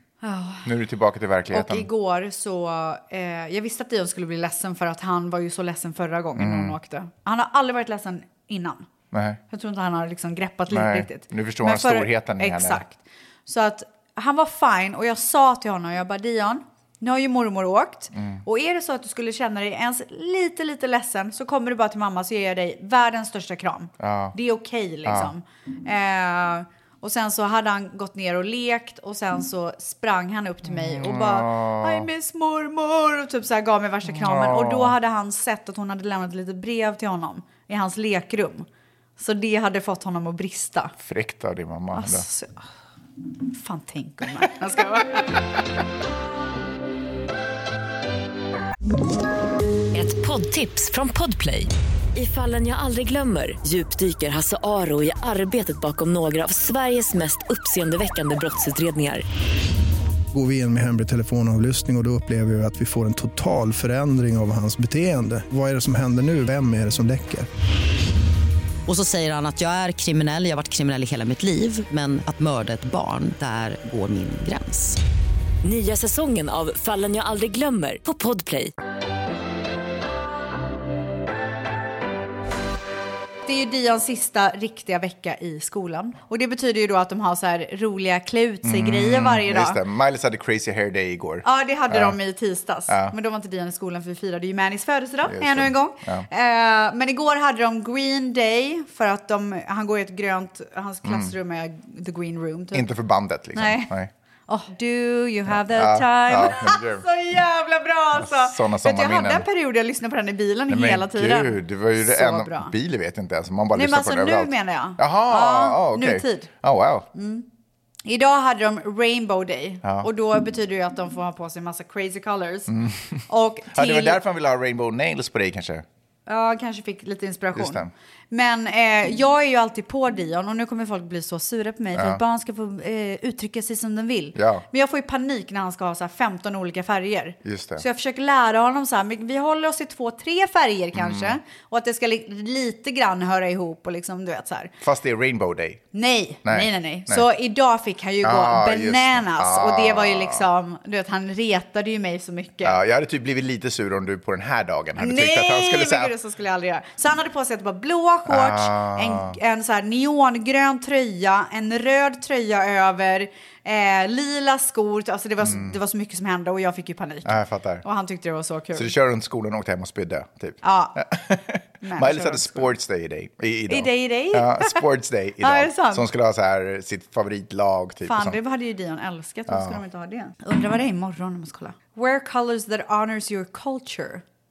Nu är du tillbaka till verkligheten. Och igår så, eh, jag visste att Dion skulle bli ledsen för att han var ju så ledsen förra gången Mm. hon åkte. Han har aldrig varit ledsen innan. Nej. Jag tror inte han har liksom greppat Nej, livet riktigt. nu förstår han storheten i henne. Exakt. Så att han var fine och jag sa till honom, jag bara Dion, nu har ju mormor åkt. Mm. Och är det så att du skulle känna dig ens lite, lite ledsen så kommer du bara till mamma så ger jag dig världens största kram. Ja. Det är okej liksom. Eh, och sen så hade han gått ner och lekt och sen så sprang han upp till mig och bara I miss mormor och typ så här gav mig värsta kramen. Och då hade han sett att hon hade lämnat ett litet brev till honom i hans lekrum. Så det hade fått honom att brista. Fräckt av din mamma. Alltså, fan tänk om man. Jag ska vara. Ett poddtips från Podplay. I fallen jag aldrig glömmer djupdyker Hasse Aro i arbetet bakom några av Sveriges mest uppseendeväckande brottsutredningar. Går vi in med hemlig telefonavlyssning och, och då upplever vi att vi får en total förändring av hans beteende. Vad är det som händer nu? Vem är det som läcker? Och så säger han att jag är kriminell, jag har varit kriminell i hela mitt liv men att mörda ett barn, där går min gräns. Nya säsongen av Fallen jag aldrig glömmer på Podplay. Det är ju Dions sista riktiga vecka i skolan. Och det betyder ju då att de har så här roliga klä ut sig-grejer varje dag. Just Mm, det. Miles hade crazy hair day igår. Ja, det hade de i tisdags. Men då var inte Dion i skolan för vi firade ju Mannys födelsedag Just det. ännu en gång. Ja. Eh, men igår hade de green day för att de, han går i ett grönt, hans klassrum är the green room typ. Mm. Inte för bandet liksom. Nej. Oh, do you have the Ja, time? ja, men grym. så jävla bra alltså! Såna Vet du, jag hade sommarminnen. en period jag lyssnade på den i bilen Nej, men hela tiden. Gud, det var ju det så enda... bra. Bil vet jag inte ens. Man bara Nej, lyssnar men alltså på den nu överallt. menar jag. Jaha, Ja, ah, okej. nutid. Ah, wow. Idag hade de rainbow day Ja. Mm. och då betyder det ju att de får ha på sig massa crazy colors. Och Ja, till... det var därför han ville ha rainbow nails på dig kanske. Ja, han kanske fick lite inspiration. Just det. Men eh, jag är ju alltid på Dion och nu kommer folk bli så sura på mig för att barn ska få eh, uttrycka sig som de vill. Ja. Men jag får ju panik när han ska ha så här 15 olika färger. Just det. Så jag försöker lära honom så här, men vi håller oss i två, tre färger kanske. Mm. Och att det ska li- lite grann höra ihop och liksom du vet så här. Fast det är rainbow day. Nej, Nej, nej, nej, nej. nej. Så idag fick han ju gå Ah, just det. bananas och det var ju Ah. liksom, du vet han retade ju mig så mycket. Ja, jag hade typ blivit lite sur om du på den här dagen hade Nej, tyckt att han skulle men säga... Ah. gud, så skulle jag aldrig göra. Så han hade på sig ett par blåa shorts, en, en så här neongrön tröja, en röd tröja över, eh, lila skor. Alltså det var, så, Mm. det var så mycket som hände och jag fick ju panik. Ja, jag fattar. Och han tyckte det var så kul. Ah. Så du kör runt skolan och åkte hem och spydde, typ? Ja. kör Miley runt hade sports day i dig. I, idag. I dig, i dig? Ja, sports day Ja, är idag. det sant? som skulle ha så här sitt favoritlag, typ. och Fan, sånt. Ah. det hade ju Dion älskat. Varför skulle de inte ha det? Undrar vad det är imorgon, jag måste kolla. Wear colors that honors your culture.